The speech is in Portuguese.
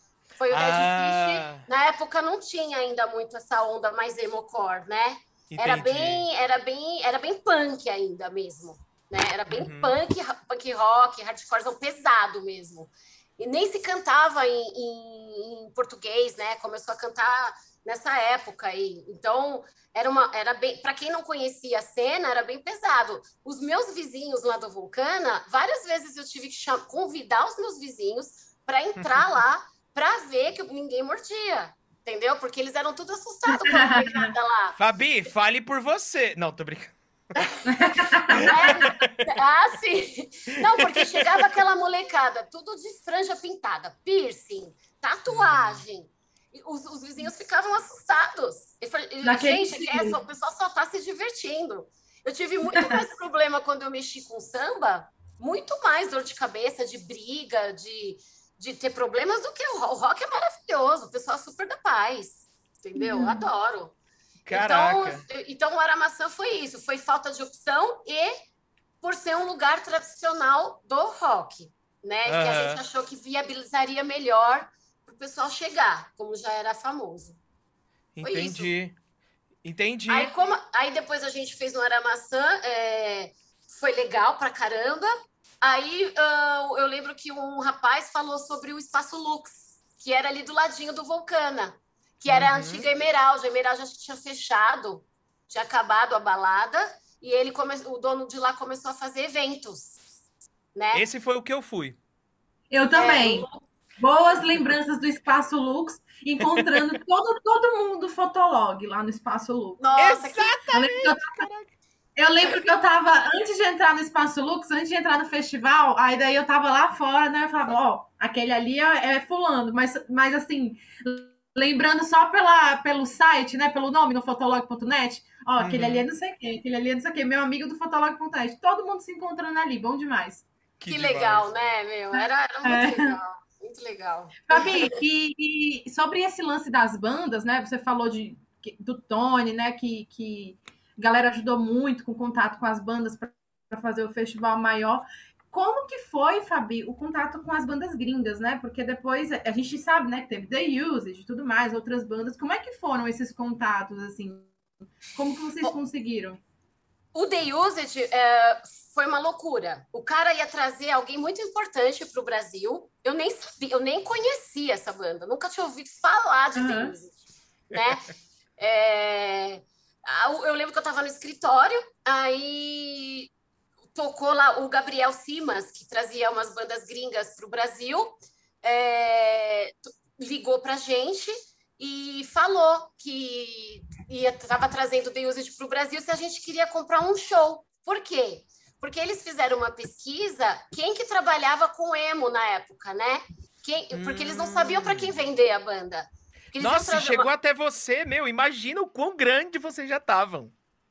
Foi o Dead Ah. Fish. Na época não tinha ainda muito essa onda mais emocore, né? Era Entendi. bem, era bem, era bem punk ainda mesmo, né? Era bem Uhum. punk, punk rock, hardcorezão pesado mesmo. E nem se cantava em, em- em português, né? Começou a cantar nessa época aí. Então, era uma, era bem, para quem não conhecia a cena, era bem pesado. Os meus vizinhos lá do Vulcana, várias vezes eu tive que convidar os meus vizinhos para entrar lá para ver que ninguém mordia. Entendeu? Porque eles eram tudo assustados com a lá. Fabi, fale por você. Não, tô brincando. É, ah, sim. Não, porque chegava aquela molecada, tudo de franja pintada, piercing, tatuagem. Os, os vizinhos ficavam assustados. Eu falei, gente, é o pessoal só está se divertindo. Eu tive muito mais problema quando eu mexi com samba, muito mais dor de cabeça, de briga, de, de ter problemas do que o rock. O rock é maravilhoso, o pessoal é super da paz. Entendeu? Uhum. Adoro. Caraca. Então, então, o Aramaçã foi isso, foi falta de opção e por ser um lugar tradicional do rock, né? Que a gente achou que viabilizaria melhor para o pessoal chegar, como já era famoso. Entendi. Entendi. Aí, como, aí depois a gente fez no Aramaçã, é, foi legal pra caramba. Aí uh, eu lembro que um rapaz falou sobre o Espaço Lux, que era ali do ladinho do Vulcana, que era uhum. a antiga Emerald. A Emerald que tinha fechado, tinha acabado a balada, e ele come... o dono de lá começou a fazer eventos. Né? Esse foi o que eu fui. Eu também. É, Boas lembranças do Espaço Lux, encontrando todo, todo mundo do Fotolog lá no Espaço Lux. Nossa, Exatamente! Eu lembro que eu tava, antes de entrar no Espaço Lux, antes de entrar no festival, aí daí eu tava lá fora, né? Eu falava, ó, oh, aquele ali é, é, fulano, mas, mas assim, lembrando só pela, pelo site, né? Pelo nome no fotolog.net, ó, uhum. aquele ali é não sei quem, aquele ali é não sei quem, meu amigo do fotolog.net. Todo mundo se encontrando ali, bom demais. Que, que legal, né, meu? Era, era muito é. legal. Muito legal. Fabi, e, e, sobre esse lance das bandas, né? Você falou de, do Tony, né? Que, que a galera ajudou muito com contato com as bandas para fazer o festival maior. Como que foi, Fabi, o contato com as bandas gringas, né? Porque depois a gente sabe, né, que teve The Usage e tudo mais, outras bandas. Como é que foram esses contatos, assim? Como que vocês conseguiram? O The Usage é, foi uma loucura. O cara ia trazer alguém muito importante para o Brasil. Eu nem sabia, eu nem conhecia essa banda, nunca tinha ouvido falar de uhum. The Usage, né? é, eu lembro que eu estava no escritório, aí tocou lá o Gabriel Simas, que trazia umas bandas gringas para o Brasil, é, ligou para gente e falou que estava trazendo The Usage para o Brasil se a gente queria comprar um show. Por quê? Porque eles fizeram uma pesquisa, quem que trabalhava com emo na época, né? Quem, porque eles não sabiam para quem vender a banda. Nossa, chegou uma... até você, meu. Imagina o quão grande vocês já estavam.